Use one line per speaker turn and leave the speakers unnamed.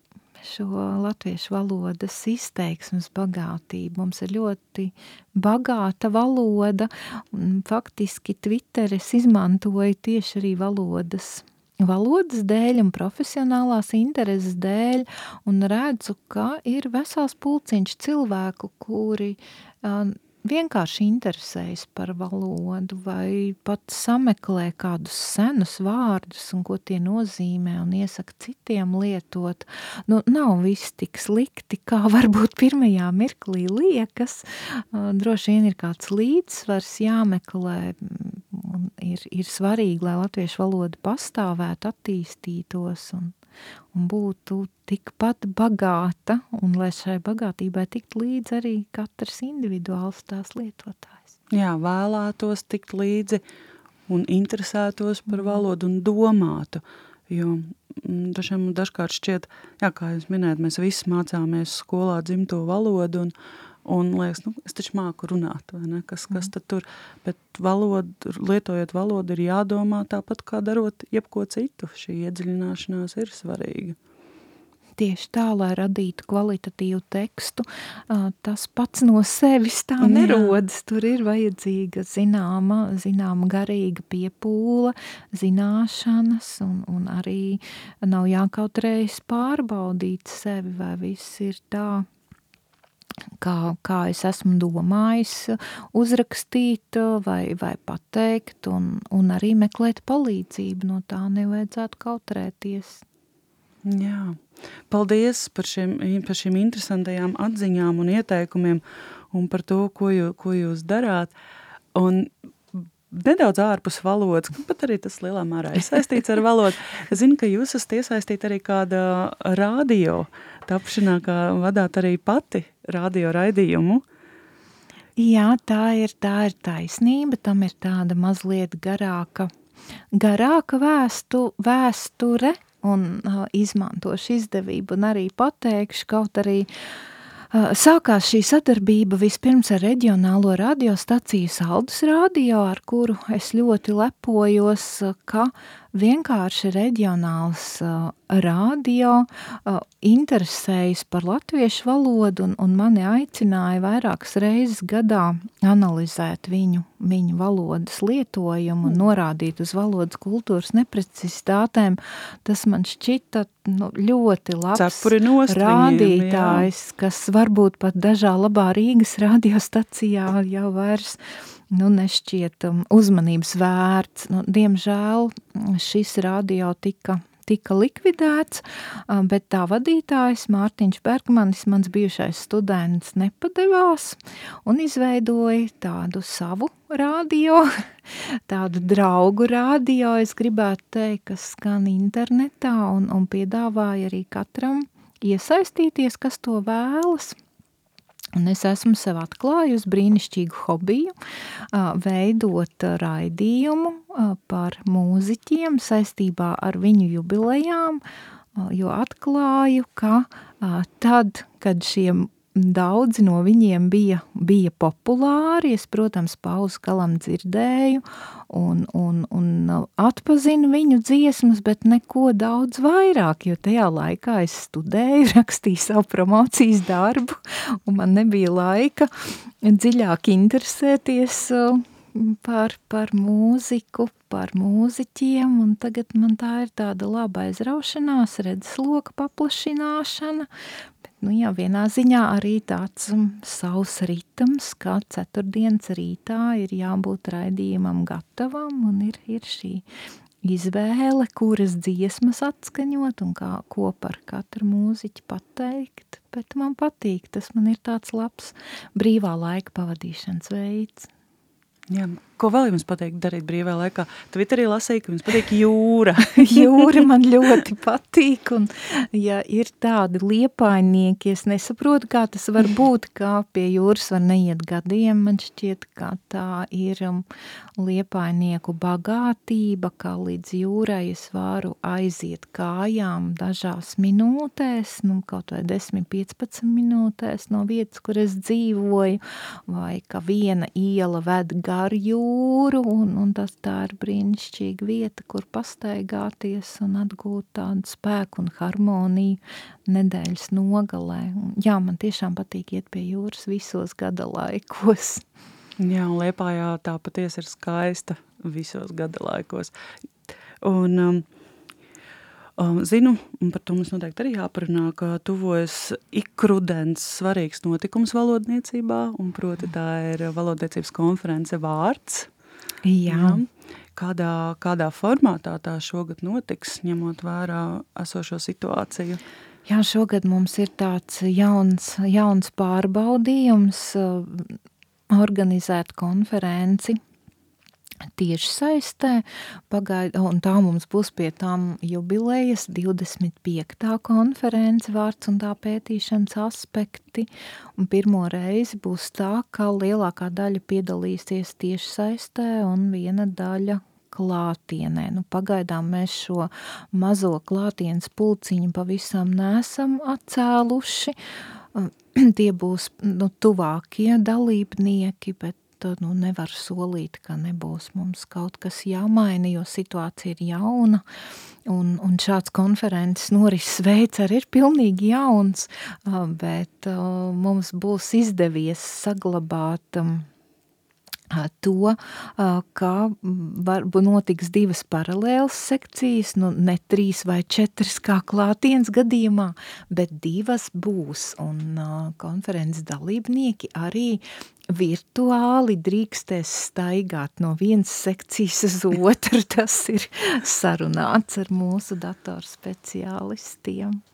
šo latviešu valodas izteiksmes bagātību. Mums ir ļoti bagāta valoda, un faktiski Twitteris izmantoja tieši arī valodas valodas dēļ un profesionālās intereses dēļ, un redzu, ka ir vesels pulciņš cilvēku, kuri uh, vienkārši interesējas par valodu vai pat sameklē kādus senus vārdus un ko tie nozīmē un iesaka citiem lietot. Nu, nav viss tik slikti, kā varbūt pirmajā mirklī liekas. Droši vien ir kāds līdzsvars jāmeklē un ir, ir svarīgi, lai latviešu valoda pastāvētu, attīstītos un un būtu tikpat bagāta, un lai šai bagātībai tikt līdzi arī katrs individuāls tās lietotājs.
Jā, vēlētos tikt līdzi un interesētos par mm. valodu un domātu, jo mm, dažiem dažkārt šķiet, jā, kā jūs minējat, mēs visi mācāmies skolā dzimto valodu un, Un liekas, nu, es taču māku runāt, vai ne? Kas, kas mm. tad tur? Bet valodu, lietojot valodu, ir jādomā tāpat kā darot jebko citu. Šī iedziļināšanās ir svarīga.
Tieši tā, lai radītu kvalitatīvu tekstu, tas pats no sevis tā nerodas. Tur ir vajadzīga zināma, zināma garīga piepūle, zināšanas, un, un arī nav jākautrējas pārbaudīt sevi, vai viss ir tā, kā, kā es esmu domājis uzrakstīt vai, vai pateikt, un, un arī meklēt palīdzību. No tā nevajadzētu kautrēties.
Jā, paldies par šiem, par šīm interesantajām atziņām un ieteikumiem un par to, ko, jū, ko jūs darāt. Un nedaudz ārpus valodas, pat arī tas lielā mērā ir saistīts ar valodu. Es zinu, ka jūs esat iesaistīti arī kāda radio tapšanā, kā vadāt arī pati radio raidījumu.
Jā, tā ir, tā ir taisnība, tam ir tāda mazliet garāka, garāka vēstu, vēsture un uh, izmantošu izdevību un arī pateikšu, kaut arī Sākās šī sadarbība vispirms ar reģionālo radiostaciju Saldus radio, ar kuru es ļoti lepojos, ka vienkārši reģionāls uh, radio uh, interesējas par latviešu valodu un, un mani aicināja vairākas reizes gadā analizēt viņu, viņu valodas lietojumu un norādīt uz valodas kultūras neprecizitātēm. Tas man šķita nu, ļoti labs rādītājs, viņiem, kas varbūt pat dažā labā Rīgas radiostacijā jau vairs nu, nešķiet um, uzmanības vērts. Nu, diemžēl mm, šis radio tika tika likvidēts, um, bet tā vadītājs Mārtiņš Bergmanis, mans bijušais students, nepadevās un izveidoja tādu savu radio, tādu draugu radio, es gribētu teikt, kas skan internetā un, un piedāvāja arī katram iesaistīties, kas to vēlas. Un es esmu sev atklājusi brīnišķīgu hobiju, veidot raidījumu par mūziķiem saistībā ar viņu jubilejām, jo atklāju, ka tad, kad šie Daudzi no viņiem bija, bija populāri, es, protams, pauzu galam dzirdēju un, un, un atpazinu viņu dziesmas, bet neko daudz vairāk, jo tajā laikā es studēju, rakstīju savu promocijas darbu, un man nebija laika dziļāk interesēties uh, par, par mūziku, par mūziķiem, un tagad man tā ir tāda laba aizraušanās, redzesloka paplašināšana, nu, jā, vienā ziņā arī tāds um, savs ritms, kā ceturtdienas rītā ir jābūt raidījumam gatavam un ir, ir šī izvēle, kuras dziesmas atskaņot un kā, ko par katru mūziķu pateikt, bet man patīk, tas man ir tāds labs brīvā laika pavadīšanas veids.
Jā, ko vēl jums pateikt darīt brīvā laikā? Twitterī lasīju, ka jums patīk jūra.
jūra man ļoti patīk, un ja ir tādi liepainieki, es nesaprotu, kā tas var būt, kā pie jūras var neiet gadiem, man šķiet, kā tā ir um, liepainieku bagātība, kā līdz jūrai es varu aiziet kājām dažās minūtēs, nu kaut vai 10-15 minūtēs no vietas, kur es dzīvoju, vai ka viena iela ved gar gar jūru, un, un tas tā ir brīnišķīga vieta, kur pastaigāties un atgūt tādu spēku un harmoniju nedēļas nogalē. Un, jā, man tiešām patīk iet pie jūras visos gada laikos.
Jā, un Liepājā tā patiesi ir skaista visos gada laikos. Un, um, zinu, un par to mums noteikti arī jāparunā, ka tuvojas ikrudens svarīgs notikums valodniecībā, un proti tā ir valodniecības konference vārds.
Jā. Jā.
Kādā, kādā formātā tā šogad notiks, ņemot vērā esošo situāciju?
Jā, šogad mums ir tāds jauns, jauns pārbaudījums organizēt konferenci tieši saistē, pagaida, un tā mums būs pie tām jubilejas 25. konference vārds un tā pētīšanas aspekti, un pirmo reizi būs tā, ka lielākā daļa piedalīsies tieši saistē un viena daļa klātienē. Nu, pagaidām mēs šo mazo klātienes pulciņu pavisam nesam atcēluši, tie būs nu, tuvākie dalībnieki, bet nu, nevar solīt, ka nebūs mums kaut kas jāmaina, jo situācija ir jauna. Un, un šāds konferences norises veids arī ir pilnīgi jauns, bet mums būs izdevies saglabāt to, ka var, notiks divas paralēlas sekcijas, nu ne trīs vai četras kā klātienes gadījumā, bet divas būs, un konferences dalībnieki arī virtuāli drīkstēs staigāt no vienas sekcijas uz otru, tas ir sarunāts ar mūsu datorspeciālistiem.